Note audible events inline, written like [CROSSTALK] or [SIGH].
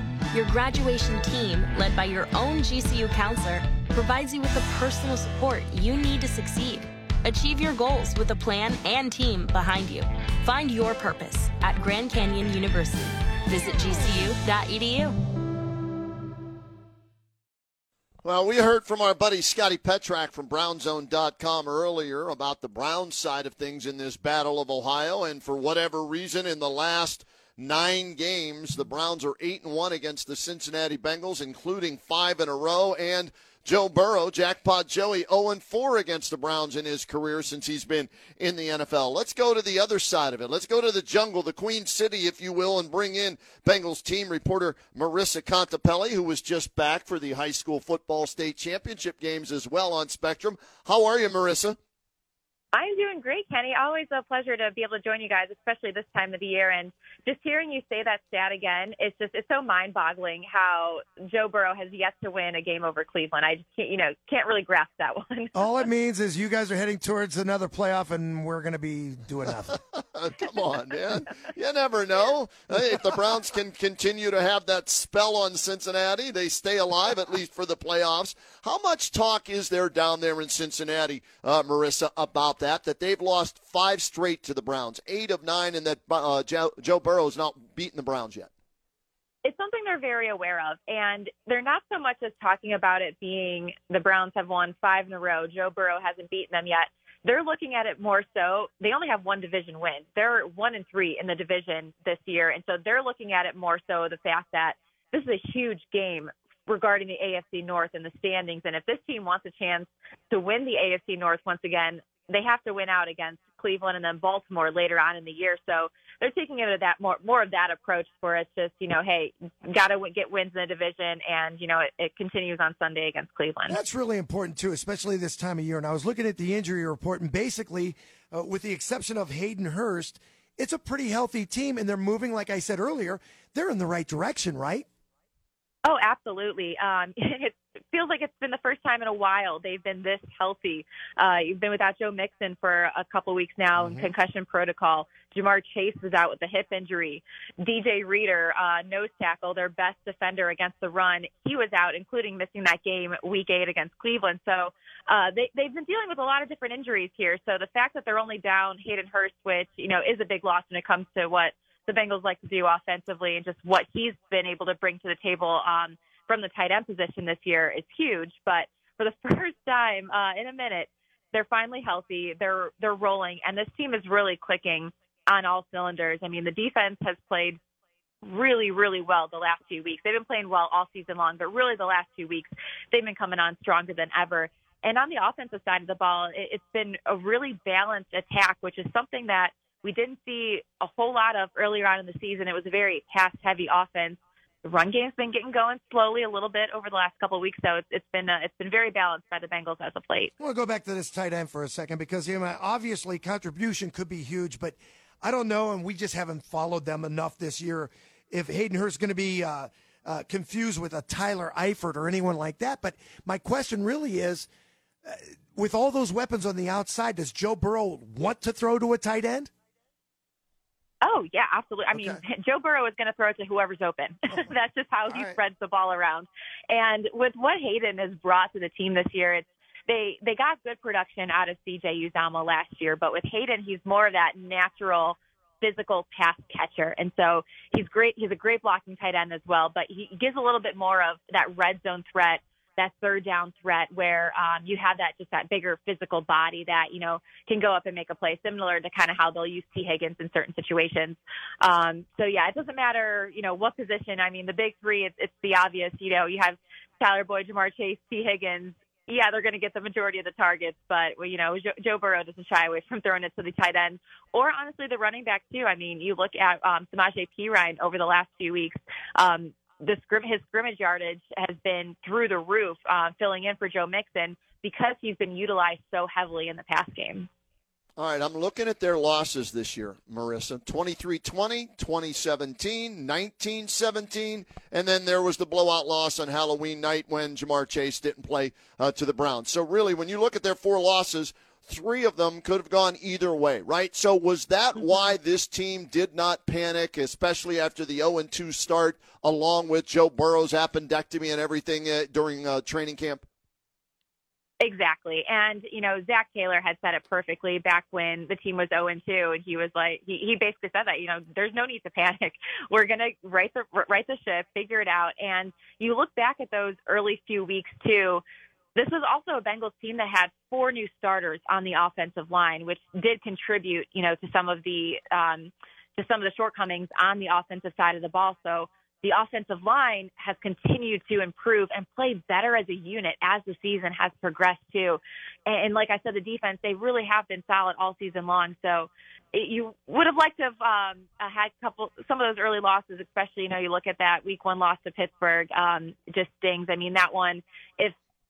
Your graduation team, led by your own GCU counselor, provides you with the personal support you need to succeed. Achieve your goals with a plan and team behind you. Find your purpose at Grand Canyon University. Visit gcu.edu. Well, we heard from our buddy Scotty Petrak from Brownzone.com earlier about the Brown side of things in this Battle of Ohio, and for whatever reason, in the last nine games, the Browns are eight and one against the Cincinnati Bengals, including five in a row, and Joe Burrow, Jackpot Joey, 0 4 against the Browns in his career since he's been in the NFL. Let's go to the other side of it. Let's go to the jungle, the Queen City, if you will, and bring in Bengals team reporter Marissa Contipelli, who was just back for the high school football state championship games as well on Spectrum. How are you, Marissa? I'm doing great, Kenny. Always a pleasure to be able to join you guys, especially this time of the year. And just hearing you say that stat again, it's just it's so mind-boggling how Joe Burrow has yet to win a game over Cleveland. I just can't, you know, can't really grasp that one. [LAUGHS] All it means is you guys are heading towards another playoff, and we're going to be doing nothing. [LAUGHS] Come on, man. You never know. Hey, if the Browns can continue to have that spell on Cincinnati, they stay alive at least for the playoffs. How much talk is there down there in Cincinnati, uh, Marissa, about that? That they've lost five straight to the Browns, eight of nine, and that uh, Joe, Joe Burrow's not beaten the Browns yet. It's something they're very aware of, and they're not so much as talking about it being the Browns have won five in a row. Joe Burrow hasn't beaten them yet. They're looking at it more so. They only have one division win. They're one and three in the division this year, and so they're looking at it more so the fact that this is a huge game regarding the AFC North and the standings. And if this team wants a chance to win the AFC North once again, they have to win out against Cleveland and then Baltimore later on in the year. So they're taking it that more more of that approach for it's just you know hey got to get wins in the division and you know it, it, continues on Sunday against Cleveland. That's really important too, especially this time of year. And I was looking at the injury report and basically, uh, with the exception of Hayden Hurst, it's a pretty healthy team and they're moving like I said earlier. They're in the right direction, right? Oh, absolutely. Um, [LAUGHS] it feels like it's been the first time in a while they've been this healthy. Uh, you've been without Joe Mixon for a couple weeks now mm-hmm. in concussion protocol. Ja'Marr Chase is out with a hip injury. DJ Reader, uh, nose tackle, their best defender against the run, he was out, including missing that game week eight against Cleveland. So uh, they, they've been dealing with a lot of different injuries here. So the fact that they're only down Hayden Hurst, which, you know, is a big loss when it comes to what the Bengals like to do offensively and just what he's been able to bring to the table um, from the tight end position this year is huge. But for the [LAUGHS] first time uh, in a minute, they're finally healthy. They're they're rolling, and this team is really clicking on all cylinders. I mean, the defense has played really, really well the last few weeks. They've been playing well all season long, but really the last two weeks they've been coming on stronger than ever. And on the offensive side of the ball, it's been a really balanced attack, which is something that we didn't see a whole lot of earlier on in the season. It was a very pass heavy offense. The run game's been getting going slowly a little bit over the last couple of weeks, so it's, it's been uh, it's been very balanced by the Bengals as of late. To go back to this tight end for a second because you know, obviously contribution could be huge, but I don't know, and we just haven't followed them enough this year. If Hayden Hurst is going to be uh, uh, confused with a Tyler Eifert or anyone like that, but my question really is, uh, with all those weapons on the outside, does Joe Burrow want to throw to a tight end? Oh yeah, absolutely. I okay. mean, [LAUGHS] Joe Burrow is going to throw it to whoever's open. Oh, [LAUGHS] That's just how he right. spreads the ball around. And with what Hayden has brought to the team this year, it's they they got good production out of CJ Uzomah last year, but with Hayden, he's more of that natural physical pass catcher. And so he's great. He's a great blocking tight end as well, but he gives a little bit more of that red zone threat that third down threat where um, you have that just that bigger physical body that you know can go up and make a play, similar to kind of how they'll use Tee Higgins in certain situations. Um, so yeah, it doesn't matter you know what position. I mean, the big three, it's, it's the obvious. You know, you have Tyler Boyd, Ja'Marr Chase, Tee Higgins. Yeah, they're going to get the majority of the targets, but well, you know Joe, Joe Burrow doesn't shy away from throwing it to the tight end, or honestly the running back too. I mean, you look at um, Samaje Perine over the last few weeks. Um, the scrim- his scrimmage yardage has been through the roof, uh, filling in for Joe Mixon because he's been utilized so heavily in the pass game. All right, I'm looking at their losses this year, Marissa. 23-20, 2017, 19-17, and then there was the blowout loss on Halloween night when Ja'Marr Chase didn't play uh, to the Browns. So really, when you look at their four losses, three of them could have gone either way, right? So was that mm-hmm. why this team did not panic, especially after the 0-2 start, along with Joe Burrow's appendectomy and everything uh, during uh, training camp? Exactly. And, you know, Zac Taylor had said it perfectly back when the team was 0 and 2. And he was like, he, he basically said that, you know, there's no need to panic. [LAUGHS] We're going to right the, right the ship, figure it out. And you look back at those early few weeks, too. This was also a Bengals team that had four new starters on the offensive line, which did contribute, you know, to some of the, um, to some of the shortcomings on the offensive side of the ball. So, the offensive line has continued to improve and play better as a unit as the season has progressed too. And, and like I said, the defense, they really have been solid all season long. So it, you would have liked to have um, had a couple, some of those early losses, especially, you know, you look at that week one loss to Pittsburgh, um, just stings. I mean, that one, if